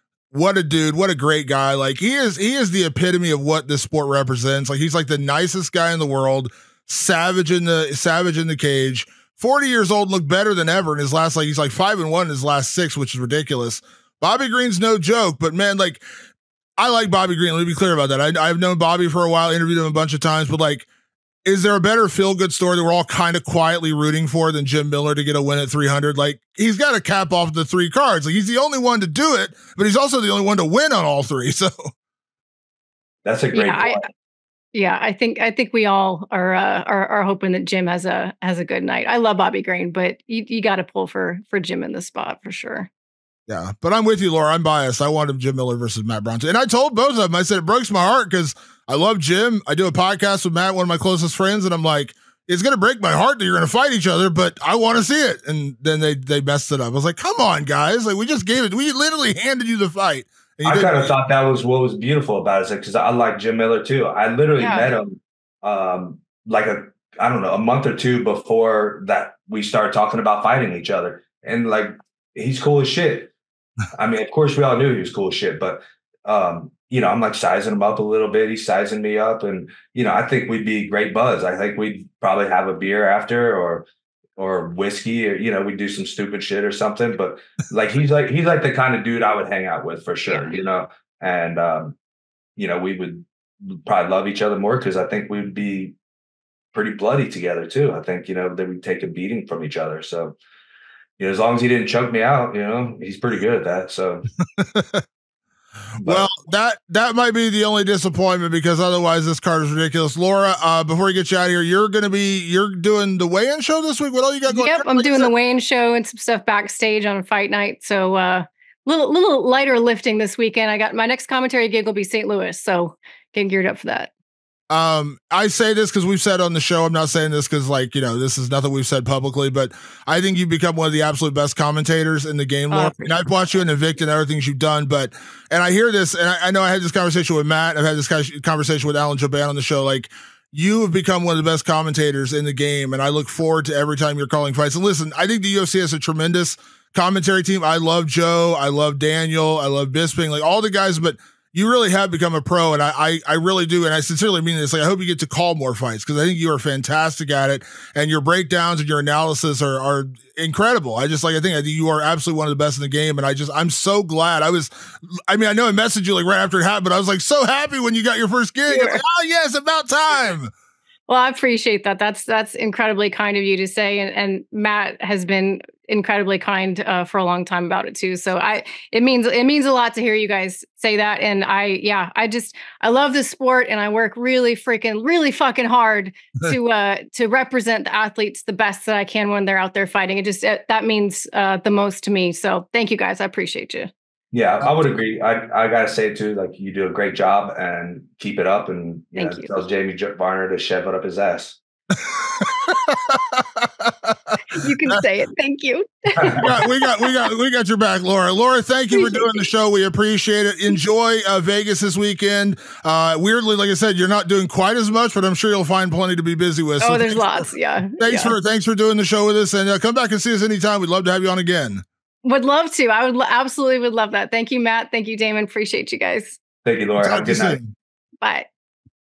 what a dude, what a great guy. Like he is he is the epitome of what this sport represents. Like he's like the nicest guy in the world, savage in the savage in the cage. 40 years old, look better than ever in his last like he's like 5 and 1 in his last 6, which is ridiculous. Bobby Green's no joke, but man, like I like Bobby Green. Let me be clear about that. I, I've known Bobby for a while, interviewed him a bunch of times, but like is there a better feel good story that we're all kind of quietly rooting for than Jim Miller to get a win at 300? Like he's got to cap off the three cards. Like he's the only one to do it, but he's also the only one to win on all three. So that's a great yeah, Yeah, I think I think we all are uh, are are hoping that Jim has a has a good night. I love Bobby Green, but you you got to pull for for Jim in the spot for sure. Yeah, but I'm with you, Laura. I'm biased. I wanted Jim Miller versus Matt Bronson, and I told both of them. I said it breaks my heart because I love Jim. I do a podcast with Matt, one of my closest friends, and I'm like, it's gonna break my heart that you're gonna fight each other, but I want to see it. And then they they messed it up. I was like, come on, guys! Like we just gave it. We literally handed you the fight. I kind of thought that was what was beautiful about it, because I like Jim Miller too. I literally yeah. met him um, like a I don't know a month or two before that we started talking about fighting each other, and like he's cool as shit. I mean, of course, we all knew he was cool as shit, but um, you know, I'm like sizing him up a little bit. He's sizing me up, and you know, I think we'd be great buzz. I think we'd probably have a beer after, or or whiskey, or you know, we'd do some stupid shit or something. But like he's like he's like the kind of dude I would hang out with for sure, you know. And um, you know, we would probably love each other more because I think we'd be pretty bloody together too. I think, you know, that we'd take a beating from each other. So, you know, as long as he didn't choke me out, you know, he's pretty good at that. So well, that that might be the only disappointment because otherwise this card is ridiculous. Laura, uh, before we get you out of here, you're going to be you're doing the weigh-in show this week. What all you got going? Yep, I'm doing the weigh-in show and some stuff backstage on fight night. So, uh, little little lighter lifting this weekend. I got my next commentary gig will be St. Louis, so getting geared up for that. Um, I say this because we've said on the show. I'm not saying this because, like, you know, this is nothing we've said publicly, but I think you've become one of the absolute best commentators in the game. Uh, and I've watched you in Invicta and other things you've done, but and I hear this, and I, I know I had this conversation with Matt. I've had this conversation with Alan Jouban on the show. Like, you have become one of the best commentators in the game, and I look forward to every time you're calling fights. And listen, I think the UFC has a tremendous commentary team. I love Joe, I love Daniel, I love Bisping, like all the guys, but you really have become a pro, and I, I, I really do, and I sincerely mean this. Like, I hope you get to call more fights because I think you are fantastic at it, and your breakdowns and your analysis are are incredible. I just like I think I think you are absolutely one of the best in the game, and I just I'm so glad. I was, I mean, I know I messaged you like right after it happened, but I was like so happy when you got your first gig. Like, oh yes, about time. Well, I appreciate that. That's that's incredibly kind of you to say, and, and Matt has been incredibly kind uh, for a long time about it too. So I, it means it means a lot to hear you guys say that. And I, yeah, I just I love the sport, and I work really freaking really fucking hard to uh to represent the athletes the best that I can when they're out there fighting. It just it, that means uh, the most to me. So thank you guys. I appreciate you. Yeah, I would agree. I I gotta say too, like you do a great job and keep it up. And you Thank know, you. tells Jamie Varner to shove it up his ass. You can say it. Thank you. we, got, we got we got we got your back, Laura. Laura, thank you for doing the show. We appreciate it. Enjoy uh, Vegas this weekend. Uh, weirdly, like I said, you're not doing quite as much, but I'm sure you'll find plenty to be busy with. So oh, there's lots. For, yeah. Thanks yeah. for thanks for doing the show with us, and uh, come back and see us anytime. We'd love to have you on again. Would love to. I would absolutely would love that. Thank you, Matt. Thank you, Damon. Appreciate you guys. Thank you, Laura. Have a good night. Bye.